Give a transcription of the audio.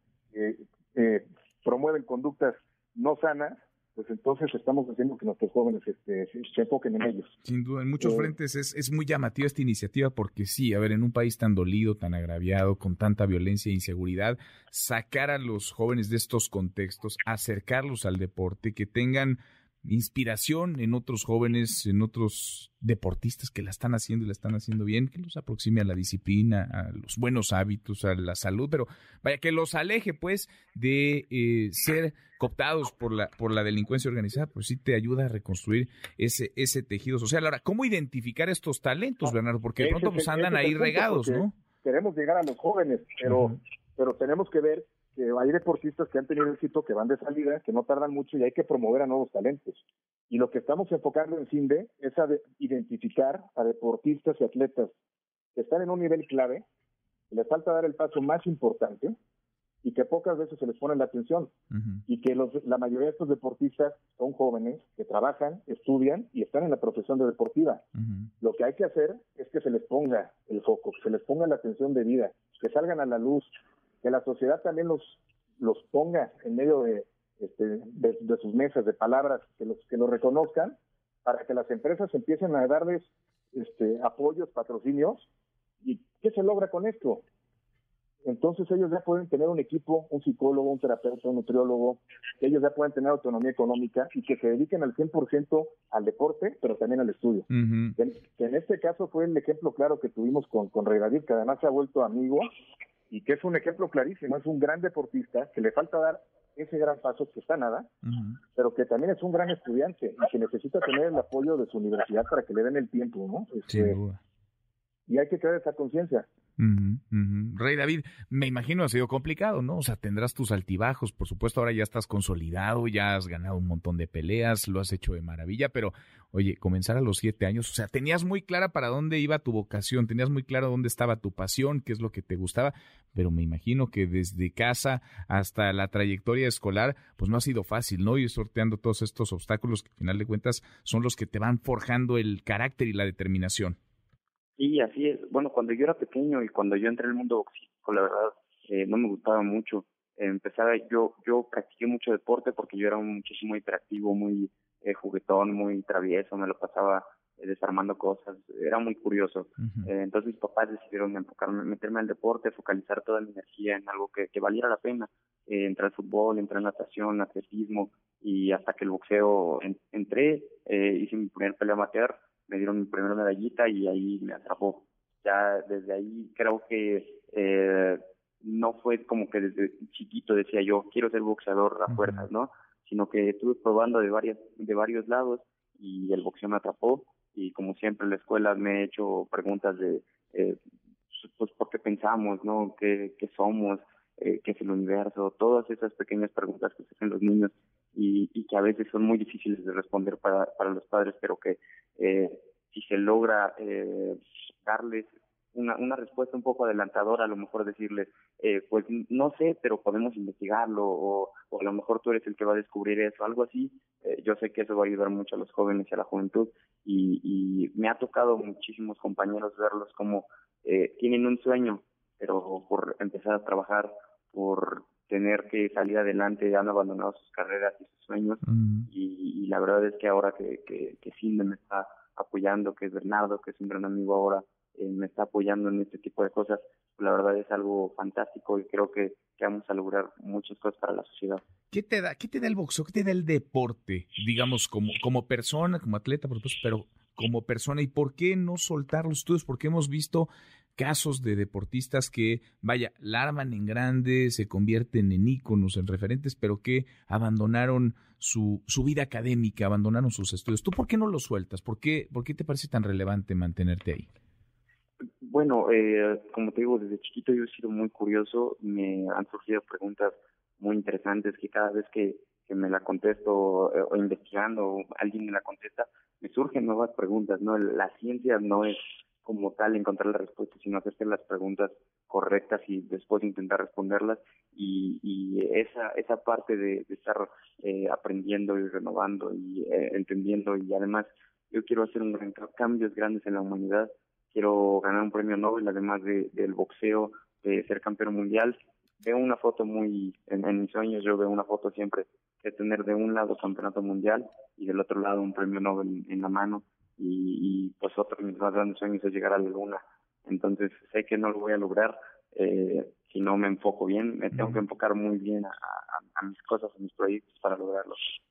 eh, promueven conductas no sanas, pues entonces estamos haciendo que nuestros jóvenes este, se enfoquen en ellos. Sin duda, en muchos eh, frentes es, es muy llamativa esta iniciativa porque sí, a ver, en un país tan dolido, tan agraviado, con tanta violencia e inseguridad, sacar a los jóvenes de estos contextos, acercarlos al deporte, que tengan inspiración en otros jóvenes, en otros deportistas que la están haciendo y la están haciendo bien, que los aproxime a la disciplina, a los buenos hábitos, a la salud, pero vaya, que los aleje pues de eh, ser cooptados por la, por la delincuencia organizada, pues sí te ayuda a reconstruir ese, ese tejido social. Ahora, ¿cómo identificar estos talentos, Bernardo? Porque de pronto pues andan ahí regados, ¿no? Queremos llegar a los jóvenes, pero, pero tenemos que ver que hay deportistas que han tenido éxito, que van de salida, que no tardan mucho y hay que promover a nuevos talentos. Y lo que estamos enfocando en CINDE es a identificar a deportistas y atletas que están en un nivel clave, que les falta dar el paso más importante y que pocas veces se les pone la atención. Y que los, la mayoría de estos deportistas son jóvenes que trabajan, estudian y están en la profesión de deportiva. Lo que hay que hacer es que se les ponga el foco, que se les ponga la atención de vida, que salgan a la luz, que la sociedad también los, los ponga en medio de, este, de, sus mesas, de palabras, que los, que los reconozcan, para que las empresas empiecen a darles este, apoyos, patrocinios. ¿Y qué se logra con esto? Entonces ellos ya pueden tener un equipo, un psicólogo, un terapeuta, un nutriólogo, ellos ya pueden tener autonomía económica y que se dediquen al 100% al deporte, pero también al estudio. en, este caso fue el ejemplo claro que tuvimos con, con David, que además se ha vuelto amigo y que es un ejemplo clarísimo, es un gran deportista que le falta dar ese gran paso que está nada, pero que también es un gran estudiante y que necesita tener el apoyo de su universidad para que le den el tiempo, ¿no? Este, y hay que crear esa conciencia. Rey David, me imagino ha sido complicado, ¿no? O sea, tendrás tus altibajos, por supuesto, ahora ya estás consolidado, ya has ganado un montón de peleas, lo has hecho de maravilla, pero oye, comenzar a los siete años, o sea, tenías muy clara para dónde iba tu vocación, tenías muy claro dónde estaba tu pasión, qué es lo que te gustaba, pero me imagino que desde casa hasta la trayectoria escolar, pues no ha sido fácil, ¿no? Ir sorteando todos estos obstáculos que al final de cuentas son los que te van forjando el carácter y la determinación. Sí, así es. Bueno, cuando yo era pequeño y cuando yo entré en el mundo boxístico, la verdad, eh, no me gustaba mucho. empezaba, yo, yo practiqué mucho deporte porque yo era un muchacho muy interactivo, muy eh, juguetón, muy travieso, me lo pasaba eh, desarmando cosas, era muy curioso. entonces mis papás decidieron enfocarme, meterme al deporte, focalizar toda mi energía en algo que, que valiera la pena. entrar al fútbol, entrar en natación, atletismo y hasta que el boxeo entré, hice mi primer pelea amateur me dieron mi primera medallita y ahí me atrapó. Ya desde ahí creo que eh, no fue como que desde chiquito decía yo quiero ser boxeador a fuerzas, ¿no? Sino que estuve probando de varias de varios lados y el boxeo me atrapó y como siempre en la escuela me he hecho preguntas de eh, pues por qué pensamos, ¿no? ¿Qué, qué somos? Eh, ¿Qué es el universo? Todas esas pequeñas preguntas que se hacen los niños y, y que a veces son muy difíciles de responder para, para los padres, pero que eh, si se logra eh, darles una, una respuesta un poco adelantadora, a lo mejor decirles, eh, pues no sé, pero podemos investigarlo, o, o, a lo mejor tú eres el que va a descubrir eso, algo así. Eh, yo sé que eso va a ayudar mucho a los jóvenes y a la juventud, y, y me ha tocado muchísimos compañeros verlos como eh, tienen un sueño, pero por empezar a trabajar, por tener que salir adelante, han abandonado sus carreras y sus sueños. y, la verdad es que ahora que, que, que me está apoyando, que es Bernardo, que es un gran amigo ahora, eh, me está apoyando en este tipo de cosas, la verdad es algo fantástico y creo que, que, vamos a lograr muchas cosas para la sociedad. ¿Qué te da, qué te da el boxeo? ¿Qué te da el deporte? Digamos, como, como persona, como atleta, por supuesto, pero como persona. ¿Y por qué no soltar los estudios? Porque hemos visto casos de deportistas que, vaya, la en grande, se convierten en íconos, en referentes, pero que abandonaron su, su vida académica, abandonaron sus estudios. ¿Tú por qué no lo sueltas? ¿Por qué, por qué te parece tan relevante mantenerte ahí? Bueno, eh, como te digo, desde chiquito yo he sido muy curioso, me han surgido preguntas muy interesantes que cada vez que, que me la contesto eh, o investigando alguien me la contesta, me surgen nuevas preguntas, ¿no? La ciencia no es como tal encontrar la respuesta, sino hacerte las preguntas correctas y después intentar responderlas. Y, y esa esa parte de, estar eh, aprendiendo y renovando y eh, entendiendo y además yo quiero hacer un cambios grandes en la humanidad. Quiero ganar un premio Nobel además de, del boxeo de ser campeón mundial. Veo una foto muy en mis sueños yo veo una foto siempre de tener de un lado campeonato mundial y del otro lado un premio Nobel en la mano y, pues otro de mis más grandes sueños es llegar a la luna. Entonces sé que no lo voy a lograr eh, si no me enfoco bien, me tengo que enfocar muy bien a, mis cosas, a mis proyectos para lograrlo.